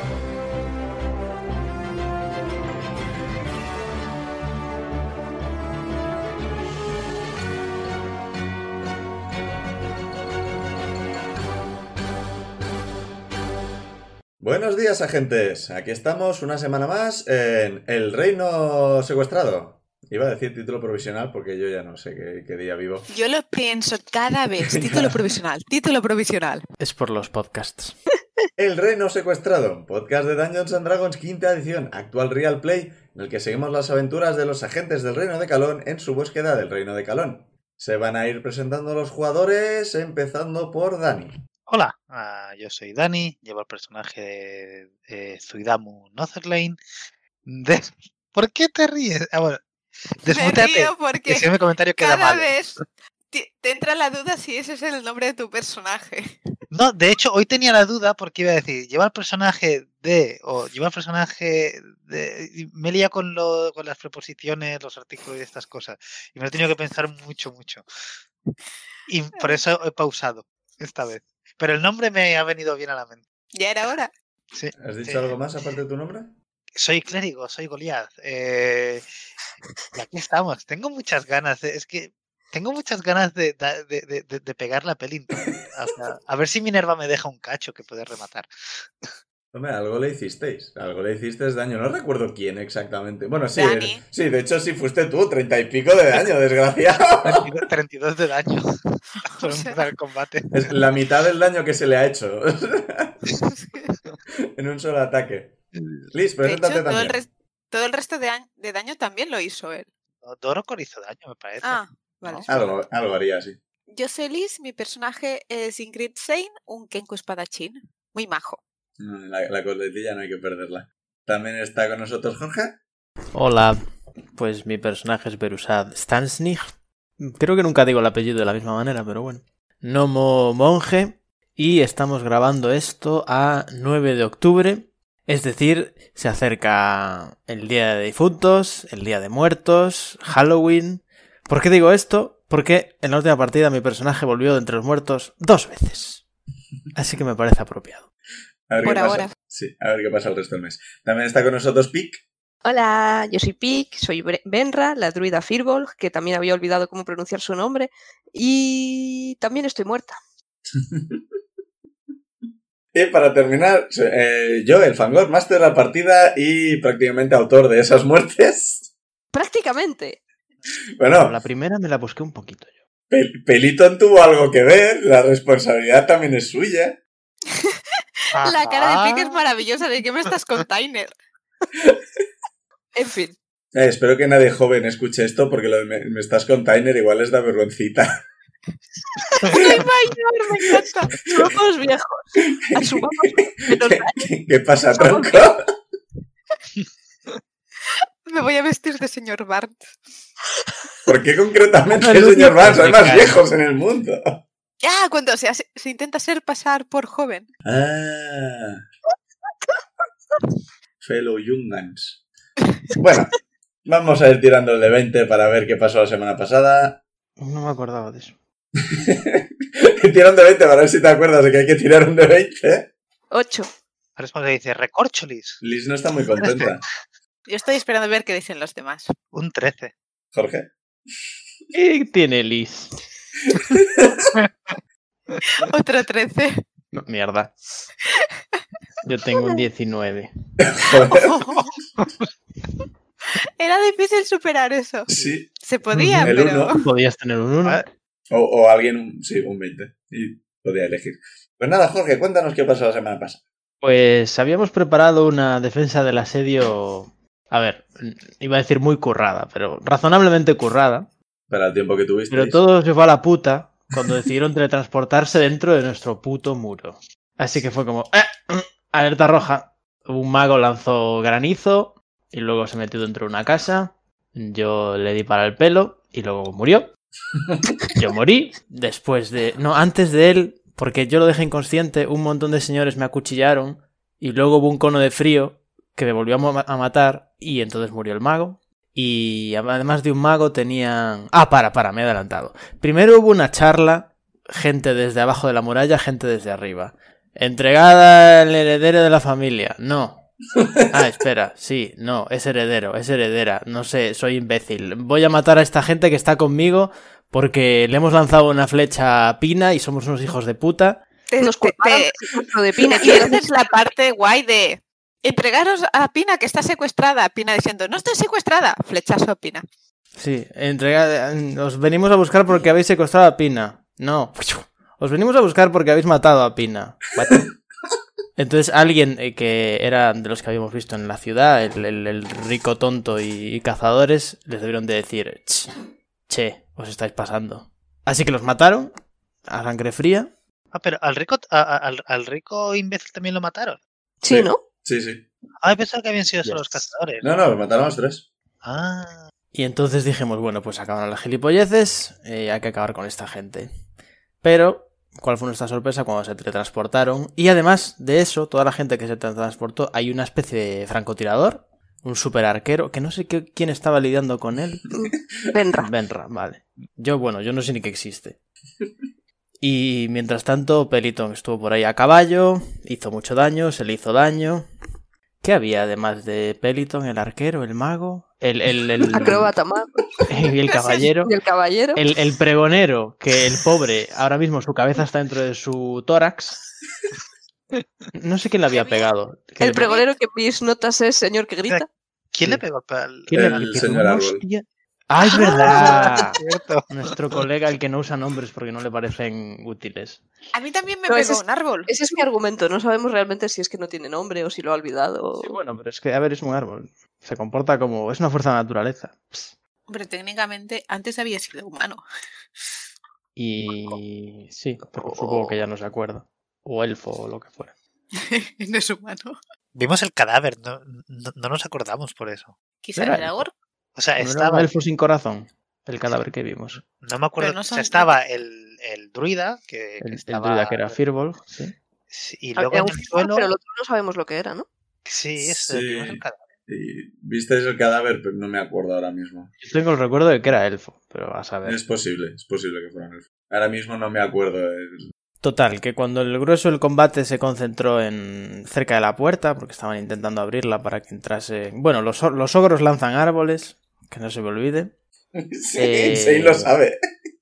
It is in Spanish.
Buenos días, agentes. Aquí estamos una semana más en El Reino Secuestrado. Iba a decir título provisional porque yo ya no sé qué, qué día vivo. Yo lo pienso cada vez. Título provisional, título provisional. Es por los podcasts. El Reino Secuestrado, un podcast de Dungeons and Dragons quinta edición, actual Real Play, en el que seguimos las aventuras de los agentes del Reino de Calón en su búsqueda del Reino de Calón. Se van a ir presentando los jugadores, empezando por Dani. Hola, ah, yo soy Dani, llevo el personaje de, de Zuidamu Notherlane. De- ¿Por qué te ríes? Ah, bueno, Me desmuteate, río porque que si no mi comentario queda cada mal. vez te, te entra la duda si ese es el nombre de tu personaje. No, de hecho, hoy tenía la duda porque iba a decir, lleva el personaje de, o lleva el personaje de... y Me lía con, lo- con las preposiciones, los artículos y estas cosas. Y me lo he tenido que pensar mucho, mucho. Y Eh. por eso he pausado esta vez. Pero el nombre me ha venido bien a la mente. Ya era hora. Sí. ¿Has Sí. dicho algo más aparte de tu nombre? soy clérigo, soy Goliath. eh, y aquí estamos. Tengo muchas ganas. de- es que tengo muchas ganas de, da- de- de- de- de pegar la pelín. a ver si Minerva me deja un cacho que puede rematar. Hombre, algo le hicisteis. Algo le hicisteis daño. No recuerdo quién exactamente. Bueno, sí. Dani. eh, Sí, de hecho, sí fuiste tú, treinta y pico de daño, desgraciado. 32, 32 de daño por O sea. empezar el combate. Es la mitad del daño que se le ha hecho en un solo ataque. Liz, De hecho, preséntate todo el, también. res- todo el resto de, a- de daño también lo hizo él. No, Dorocor hizo daño, me parece. Ah, vale. Algo, algo haría, sí. Yo soy Liz, mi personaje es Ingrid Sein, un Kenku espadachín. Muy majo. Mm, La, la coletilla no hay que perderla. También está con nosotros Jorge. Hola, pues mi personaje es Berusad Stansnig. Creo que nunca digo el apellido de la misma manera, pero bueno. Nomo monje. Y estamos grabando esto a 9 de octubre. Es decir, se acerca el Día de Difuntos, el Día de Muertos, Halloween. ¿Por qué digo esto? Porque en la última partida mi personaje volvió de entre los muertos dos veces. Así que me parece apropiado. A ver Por qué pasa. ahora. Sí, a ver qué pasa el resto del mes. También está con nosotros Pic. Hola, yo soy Pic, soy Bre- Benra, la druida Firbolg, que también había olvidado cómo pronunciar su nombre, y también estoy muerta. Y para terminar, eh, yo, el Fangor, máster de la partida y prácticamente autor de esas muertes. Prácticamente. Bueno, La primera me la busqué un poquito yo. Pel- Pelitón tuvo algo que ver, la responsabilidad también es suya. La cara de Pique es Ajá. maravillosa. ¿De qué me estás con Tainer? En fin, Eh, espero que nadie joven escuche esto porque lo de me, me estás con Tyner igual es da vergoncita. ¡Soy mayor! ¡Me encanta! somos viejos. Asumamos menos ¿Qué, daño. qué- qué pasa, Somos tronco? Me voy a vestir de señor Bart. ¿Por qué concretamente Una el luz señor Vance? Hay más complicada. viejos en el mundo. Ya, cuando se, hace- se intenta hacer pasar por joven. Ah. Fellow Youngans. Bueno, vamos a ir tirando el de 20 para ver qué pasó la semana pasada. No me acordaba de eso. Tira un de 20 para ver si te acuerdas de que hay que tirar un de 20. Ocho. Ahora es cuando dice recorcholis. Liz no está muy contenta. Yo estoy esperando a ver qué dicen los demás. Un 13. Jorge. ¿Qué tiene Liz? Otro 13. No, mierda. Yo tengo un 19. Joder, Era difícil superar eso. sí. Se podía, El pero. Podías tener un 1. Ah, O, o alguien, un- sí, un 20. Y podía elegir. Pues nada, Jorge, cuéntanos qué pasó la semana pasada. Pues habíamos preparado una defensa del asedio. A ver, iba a decir muy currada, pero razonablemente currada. Para el tiempo que tuviste. Pero todo se fue a la puta cuando decidieron teletransportarse dentro de nuestro puto muro. Así que fue como. "Eh, Alerta roja. Un mago lanzó granizo y luego se metió dentro de una casa. Yo le di para el pelo y luego murió. Yo morí después de... No, antes de él, porque yo lo dejé inconsciente, un montón de señores me acuchillaron y luego hubo un cono de frío que me volvió a, ma- a matar y entonces murió el mago. Y además de un mago tenían... Ah, para, para, me he adelantado. Primero hubo una charla, gente desde abajo de la muralla, gente desde arriba. Entregada al heredero de la familia. No. Ah, espera, sí, no, es heredero, es heredera. No sé, soy imbécil. Voy a matar a esta gente que está conmigo porque le hemos lanzado una flecha a Pina y somos unos hijos de puta. Te, Nos te- culparon te- del secuestro de y Pina. aquí haces la parte guay de entregaros a Pina que está secuestrada. Pina diciendo, no estoy secuestrada. Flechazo a Pina. Sí, entregada. Os venimos a buscar porque habéis secuestrado a Pina. No. Os venimos a buscar porque habéis matado a Pina. What? Entonces alguien eh, que era de los que habíamos visto en la ciudad, el, el- el rico tonto y, y cazadores, les debieron de decir, "Ch, che, os estáis pasando. Así que los mataron a sangre fría. Ah, pero al rico, a- a- al, al rico imbécil también lo mataron. Sí, ¿no? Sí, sí. Ah, pensaba que habían sido solo los Yes. cazadores. No, no, mataron a los tres. Ah, Y entonces dijimos, bueno, pues acabaron las gilipolleces, eh, hay que acabar con esta gente. Pero, ¿cuál fue nuestra sorpresa cuando se teletransportaron? Y además de eso, toda la gente que se teletransportó, hay una especie de francotirador, un super arquero, que no sé qué- quién estaba lidiando con él. Benra. Benra, vale. Yo, bueno, yo no sé ni que existe. Y mientras tanto, Peliton estuvo por ahí a caballo, hizo mucho daño, se le hizo daño. ¿Qué había además de Peliton? El arquero, el mago, el... el, el Acróbata más. y el caballero. Y el caballero. El, el pregonero, que el pobre, ahora mismo su cabeza está dentro de su tórax. No sé quién le había pegado. Que El le- pregonero que mis notas es señor que grita. ¿quién le Sí. pegó Eh, al ¿quién le- El que pegó señor una árbol. hostia? ¡Ah, es verdad! cierto? Nuestro colega, el que no usa nombres porque no le parecen útiles. A mí también me No, ese pegó es- un árbol. Ese es mi argumento. No sabemos realmente si es que no tiene nombre o si lo ha olvidado. Sí, bueno, pero es que, a ver, es un árbol. Se comporta como. Es una fuerza de la naturaleza. Hombre, técnicamente antes había sido humano. Y. Sí, pero supongo que ya no se acuerda. O elfo o lo que fuera. no es humano. Vimos el cadáver, no, no, no nos acordamos por eso. Quizá Era era el eso. agor. O sea, ¿No era estaba, un elfo sin corazón? El cadáver que vimos. no me acuerdo, Pero no o sea, son- estaba el, el druida, que, que El, el estaba- druida que era Firbol. Sí. sí, y Ah, luego en aún el está, suelo, Pero el otro no sabemos lo que era, ¿no? sí, ese, Sí. vimos el cadáver. Y visteis el cadáver, pero no me acuerdo ahora mismo. Yo tengo el recuerdo de que era elfo, pero a saber. Es posible, es posible que fueran elfos. Ahora mismo no me acuerdo. del- Total, que cuando el grueso del combate se concentró en cerca de la puerta, porque estaban intentando abrirla para que entrase. Bueno, los, o- los ogros lanzan árboles, que no se me olvide. Sí, Eh, Shane lo sabe.